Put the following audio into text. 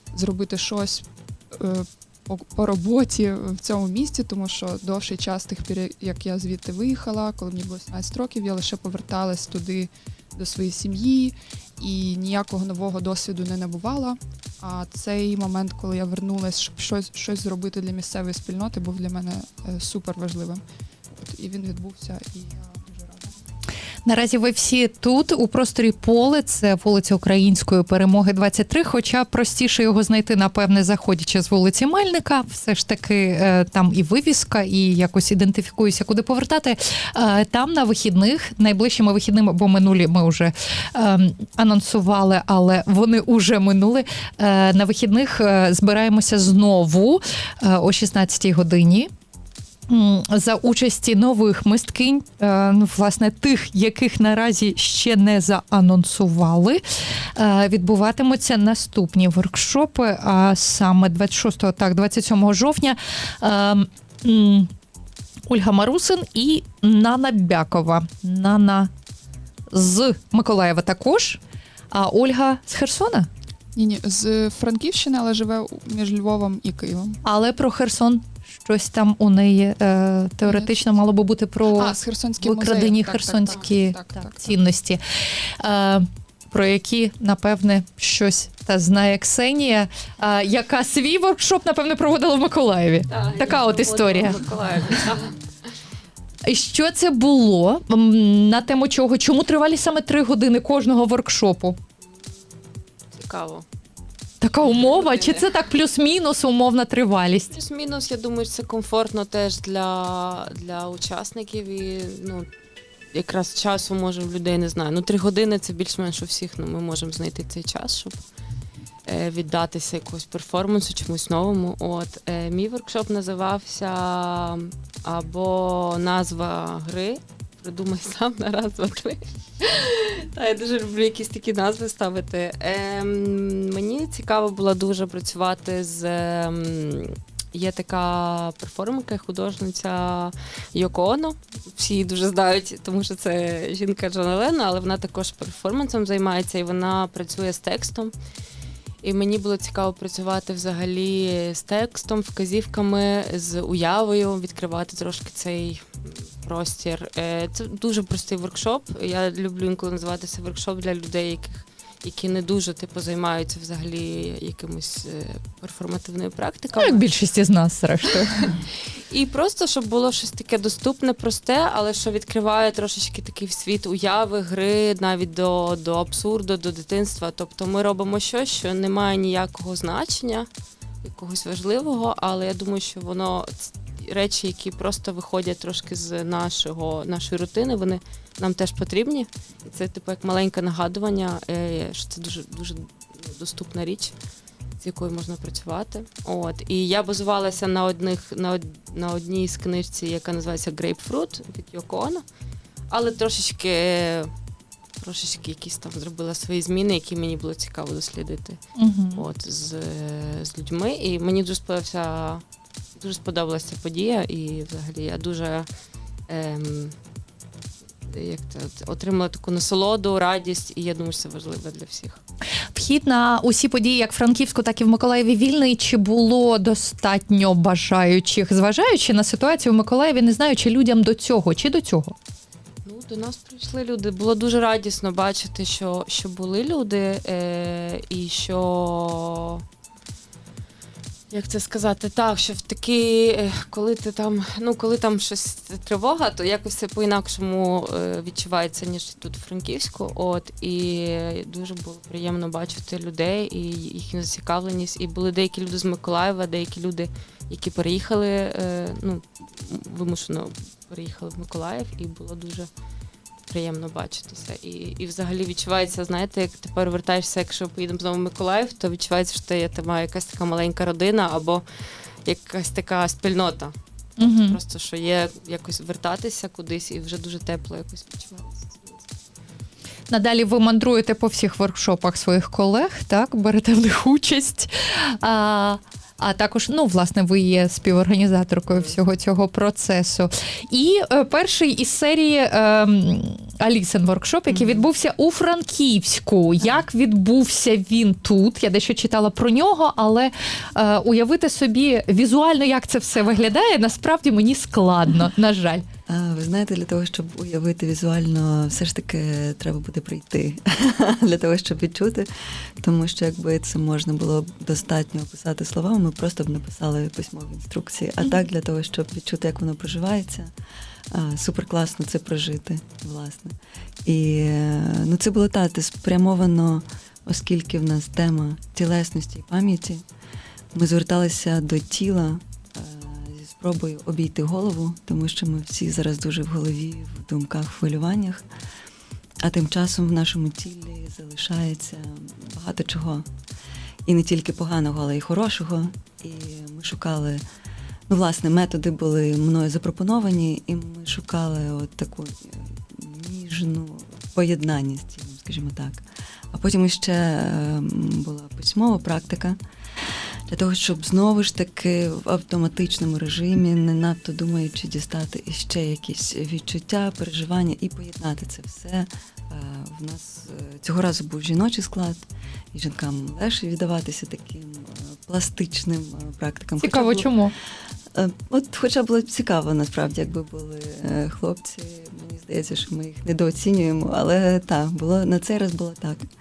зробити щось е, по, по роботі в цьому місті, тому що довший час тих пір, як я звідти виїхала, коли мені було 17 років, я лише поверталась туди до своєї сім'ї і ніякого нового досвіду не набувала. А цей момент, коли я вернулась, щоб щось, щось зробити для місцевої спільноти, був для мене е, супер важливим. І він відбувся, і я. Наразі ви всі тут у просторі поле. Це вулиця Української перемоги 23, Хоча простіше його знайти, напевне, заходячи з вулиці Мельника. Все ж таки е, там і вивіска, і якось ідентифікуюся, куди повертати. Е, Там на вихідних, найближчими вихідними, бо минулі ми вже е, анонсували, але вони уже минули. На вихідних збираємося знову о 16 годині. За участі нових мисткинь, е, ну, власне, тих, яких наразі ще не заанонсували, е, відбуватимуться наступні воркшопи. А саме 26, так, 27 жовтня. е, Ольга Марусин і Нана Бякова. Нана з Миколаєва також. А Ольга з Херсона. Ні, ні, з Франківщини, але живе між Львовом і Києвом. Але про Херсон щось там у неї е, теоретично мало би бути про А, викрадені. Так, херсонські так, так, так, так, так. цінності, е, про які, напевне, щось та знає Ксенія, е, яка свій воркшоп, напевне, проводила в Миколаєві. Так, Така от історія. в Миколаєві. І Що це було? На тему чого? Чому тривалі саме три години кожного воркшопу? Цікаво. Така умова? Чи це так плюс-мінус умовна тривалість? Плюс-мінус, я думаю, це комфортно теж для, для учасників і ну. Якраз часу може в людей не знаю. Ну, три години це більш-менш у всіх. Ну, ми можемо знайти цей час, щоб е, віддатися якогось перформансу, чомусь новому. От е, мій воркшоп називався або назва гри. Придумай сам на раз, два, три. Та я дуже люблю якісь такі назви ставити. Ем, мені цікаво було дуже працювати з. ем, Є така перформерка, художниця Йоко. Всі її дуже знають, тому що це жінка Джона але вона також перформансом займається і вона працює з текстом. І мені було цікаво працювати взагалі з текстом, вказівками, з уявою, відкривати трошки цей простір. Е, Це дуже простий воркшоп. Я люблю інколи називати це воркшоп для людей, яких які не дуже типу займаються взагалі якимось е, перформативною Ну, практикою. як більшість із нас, зрештою. І просто щоб було щось таке доступне, просте, але що відкриває трошечки такий світ уяви, гри, навіть до, до абсурду, до дитинства. Тобто ми робимо щось, що не має ніякого значення, якогось важливого, але я думаю, що воно речі, які просто виходять трошки з нашого, нашої рутини, вони нам теж потрібні. Це типу як маленьке нагадування, е, що це дуже дуже доступна річ з якою можна працювати. От і я базувалася на одних на, од, на одній з книжці, яка називається Grapefruit від Йоко Оно, але трошечки. Трошечки якісь там зробила свої зміни, які мені було цікаво дослідити Мгм. от, з, з людьми. І мені дуже сподобався, дуже сподобалася подія, і взагалі я дуже ем, як це, отримала таку насолоду, радість, і я думаю, що це важливо для всіх. Вхід на усі події, як в Франківську, так і в Миколаєві вільний. Чи було достатньо бажаючих, зважаючи на ситуацію в Миколаєві, не знаю, чи людям до цього, чи до цього? Ну, до нас прийшли люди. Було дуже радісно бачити, що, що були люди, е, і що Як це сказати? Так, що в такі, е, коли ти там, ну коли там щось тривога, то якось це по-інакшому е, відчувається, ніж тут в Франківську. От і дуже було приємно бачити людей і їхню зацікавленість. І були деякі люди з Миколаєва, деякі люди, які переїхали, е, ну вимушено переїхали в Миколаїв, і було дуже. Приємно бачитися. І, і взагалі відчувається, знаєте, як тепер вертаєшся, якщо поїдемо знову в Миколаїв, то відчувається, що ти, ти має якась така маленька родина або якась така спільнота. Угу. Просто що є якось вертатися кудись і вже дуже тепло якось почувається. Надалі ви мандруєте по всіх воркшопах своїх колег, так, берете в них участь. А, а також, ну, власне, ви є співорганізаторкою всього цього процесу. І е, перший із серії е, Алісен воркшоп, який відбувся у Франківську. Як відбувся він тут? Я дещо читала про нього, але е, уявити собі візуально, як це все виглядає, насправді мені складно, на жаль. А, Ви знаєте, для того, щоб уявити візуально, все ж таки треба буде прийти для того, щоб відчути. Тому що якби це можна було б достатньо описати словами, ми просто б написали письмові інструкції. А так, для того, щоб відчути, як воно проживається, а, супер класно це прожити, власне. І е, ну, це було так, спрямовано, оскільки в нас тема тілесності і пам'яті. Ми зверталися до тіла е, зі спробою обійти голову, тому що ми всі зараз дуже в голові, в думках, в хвилюваннях. А тим часом в нашому тілі залишається багато чого. І не тільки поганого, але й хорошого. І ми шукали, ну, власне, методи були мною запропоновані, і ми шукали от таку е, ніжну тілом, скажімо так. А потім ще е, була письмова практика для того, щоб знову ж таки в автоматичному режимі, не надто думаючи, дістати іще якісь відчуття, переживання і поєднати це все. Е, В нас цього разу був жіночий склад, і жінкам легше віддаватися таким пластичним практикам. Цікаво, було- чому? Е, От, хоча було б цікаво, насправді, якби були е, хлопці. Мені здається, що ми їх недооцінюємо, але так, було на цей раз було так.